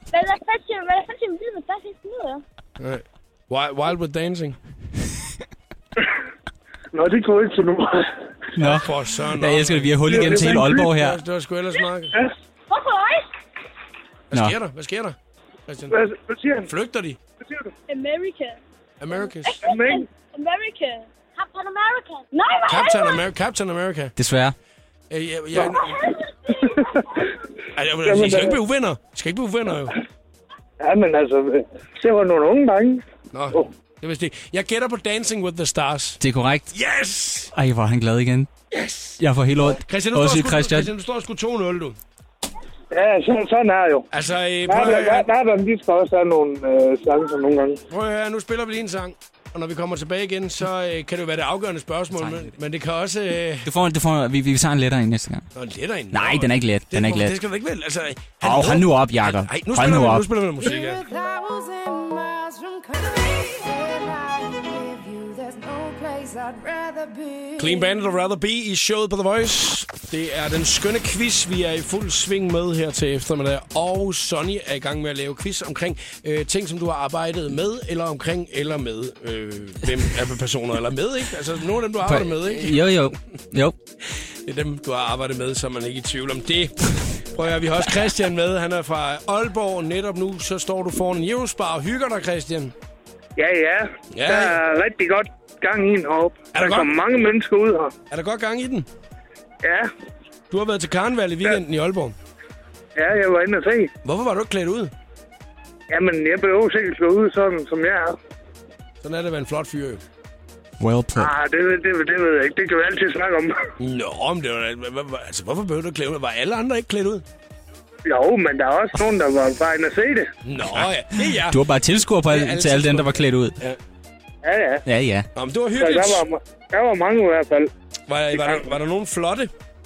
Hvad er fat til, hvad er fat til vild med dans? Det skal ud, ja. Nej. Wild, wild with dancing. Nå, det går ikke til nu. Nå. For søren. Jeg elsker det. Vi har hul igennem det til var hele en Aalborg her. Det var sgu ellers meget. Hvorfor ikke? Hvad Nå. sker der? Hvad sker der? Christian? Hvad, hvad siger han? Flygter de? Hvad siger du? America. Americas? Men, America. Captain America. Nej, hvor Captain, Amer- Captain America. desværre. Øh, Jeg, jeg, jeg, Ej, jeg, vil- I skal ikke blive uvenner. I skal ikke blive uvenner, jo. ja, men altså, øh, det var nogle unge drenge. Nå, det vidste jeg ikke. Jeg gætter på Dancing with the Stars. Det er korrekt. Yes! Ej, hvor er han glad igen. Yes. Jeg får helt ondt. Christian, du, Også står, sgu, Christian. Christian, du står sgu 2-0, du. Ja, sådan, sådan er det jo. Altså, øh, Nej, prøv, men, at, nej, høre- nej, men de skal også have nogle øh, chancer nogle gange. prøv at høre, nu spiller vi lige en sang. Og når vi kommer tilbage igen, så øh, kan det jo være det afgørende spørgsmål. Men, men det kan også... Øh, Du får, du får, vi, vi tager en lettere en næste gang. Nå, lettere end Nej, Nå, den er ikke let. Det Den er ikke må- let. Det skal du ikke vel. Altså, Åh, hold nu op, Jakob. Ej, nu Hold spiller, nu vi, op. nu spiller vi noget musik, ja. thousand miles from country. Said I'd give you, there's no place I Clean Bandit og Rather Be i showet på The Voice. Det er den skønne quiz, vi er i fuld sving med her til eftermiddag. Og Sonny er i gang med at lave quiz omkring øh, ting, som du har arbejdet med, eller omkring, eller med. Øh, hvem er personer, eller med, ikke? Altså, nogle af dem, du har arbejdet med, ikke? Jo, jo. jo. Det er dem, du har arbejdet med, så man ikke er i tvivl om det. Prøv at høre, vi har også Christian med. Han er fra Aalborg. Netop nu, så står du foran en Eurospar og hygger dig, Christian. Ja, ja. Ja, ja. Der er rigtig godt gang i en heroppe. Er der, der kommer mange mennesker ud her. Er der godt gang i den? Ja, Du har været til karneval i weekenden ja. i Aalborg. ja, jeg var inde og se. Hvorfor var du ikke klædt ud? Jamen, jeg behøver sikkert slå ud sådan, som jeg er. Sådan er det at være en flot fyr, jo. Well played. Ah, det, ved- det, ved- det ved jeg ikke. Det kan vi altid snakke om. Nå, men det var, da- hva- hva- hva- altså, hvorfor behøver du ikke klæde ud? Var alle andre ikke klædt ud? Jo, men der er også nogen, der var bare inde og se det. Nå ja, det er jeg. Du var bare tilskuer på, Det er al- alle til alle dem, der var klædt ud. Ja, ja. Ja, ja. Nå, men det var Så hyggeligt. der var, der var mange i hvert fald. Var, var, der, var der nogen flotte?